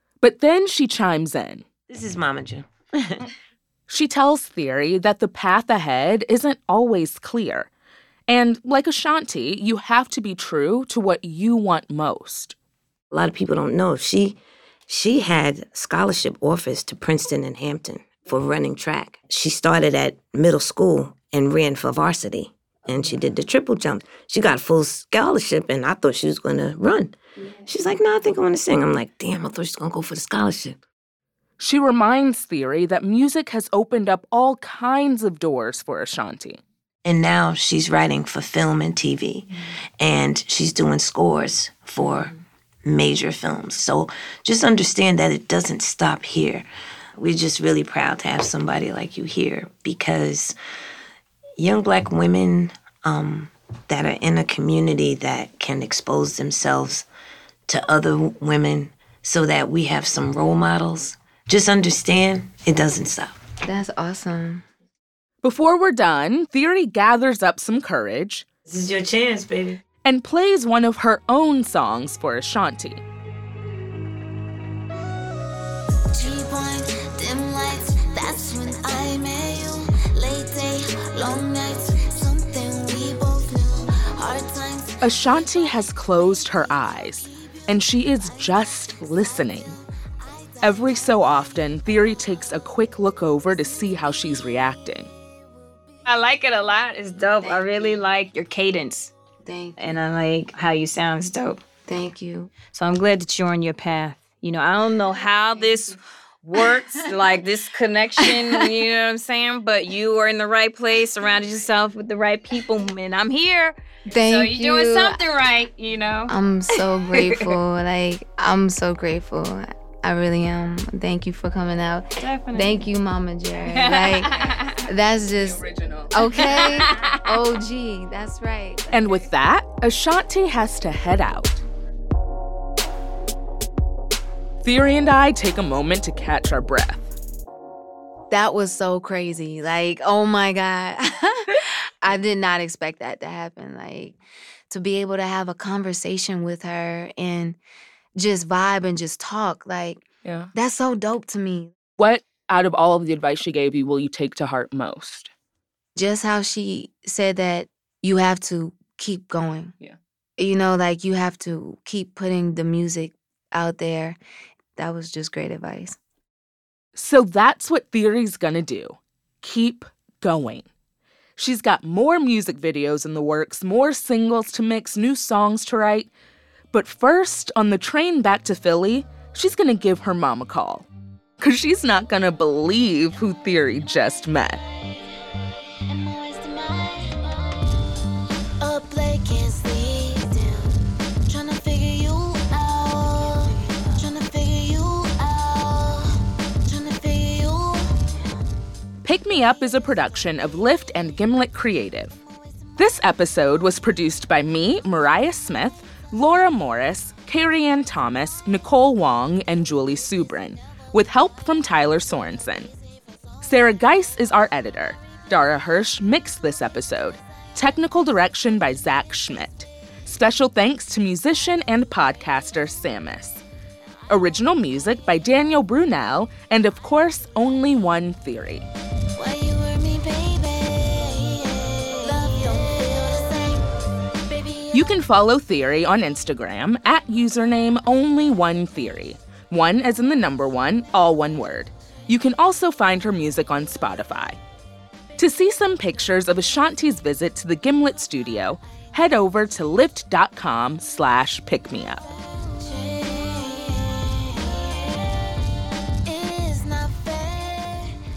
But then she chimes in. This is Mama June. She tells Theory that the path ahead isn't always clear. And like Ashanti, you have to be true to what you want most. A lot of people don't know she she had scholarship offers to Princeton and Hampton for running track. She started at middle school and ran for varsity. And she did the triple jump. She got full scholarship, and I thought she was going to run. She's like, "No, I think I want to sing." I'm like, "Damn, I thought she was going to go for the scholarship." She reminds Theory that music has opened up all kinds of doors for Ashanti. And now she's writing for film and TV, and she's doing scores for major films. So just understand that it doesn't stop here. We're just really proud to have somebody like you here because young black women um, that are in a community that can expose themselves to other women so that we have some role models. Just understand it doesn't stop. That's awesome. Before we're done, Theory gathers up some courage This is your chance, baby. And plays one of her own songs for Ashanti. Cheap wine, dim lights, that's when I met you. Late day, long nights, something we both knew. Hard times. Ashanti has closed her eyes, and she is just listening. Every so often, Theory takes a quick look over to see how she's reacting. I like it a lot. It's dope. I really like your cadence. Thank And I like how you sound. It's dope. thank you. So I'm glad that you're on your path. You know, I don't know how this works, like this connection, you know what I'm saying? But you are in the right place, surrounded yourself with the right people, and I'm here. Thank you. so you. you're doing something right, you know? I'm so grateful. like I'm so grateful. I really am. Thank you for coming out. Definitely. Thank you, Mama Jerry. Like that's just okay. OG. That's right. And with that, Ashanti has to head out. Theory and I take a moment to catch our breath. That was so crazy. Like, oh my God. I did not expect that to happen. Like, to be able to have a conversation with her and just vibe and just talk. Like, Yeah. that's so dope to me. What out of all of the advice she gave you will you take to heart most? Just how she said that you have to keep going. Yeah. You know, like you have to keep putting the music out there. That was just great advice. So that's what Theory's gonna do keep going. She's got more music videos in the works, more singles to mix, new songs to write. But first, on the train back to Philly, she's gonna give her mom a call. Cause she's not gonna believe who Theory just met. Up late, can't sleep down. Tryna figure you out. Tryna figure you out. Tryna figure you Pick Me Up is a production of Lyft and Gimlet Creative. This episode was produced by me, Mariah Smith, Laura Morris, Carrie Ann Thomas, Nicole Wong, and Julie Subrin, with help from Tyler Sorensen. Sarah Geis is our editor. Dara Hirsch mixed this episode. Technical direction by Zach Schmidt. Special thanks to musician and podcaster Samus. Original music by Daniel Brunel, and of course, Only One Theory. You with me, baby? Love don't feel the same. Baby, You can follow Theory on Instagram at username only one theory. One as in the number one, all one word. You can also find her music on Spotify. To see some pictures of Ashanti's visit to the Gimlet studio, head over to lyft.com slash pickmeup.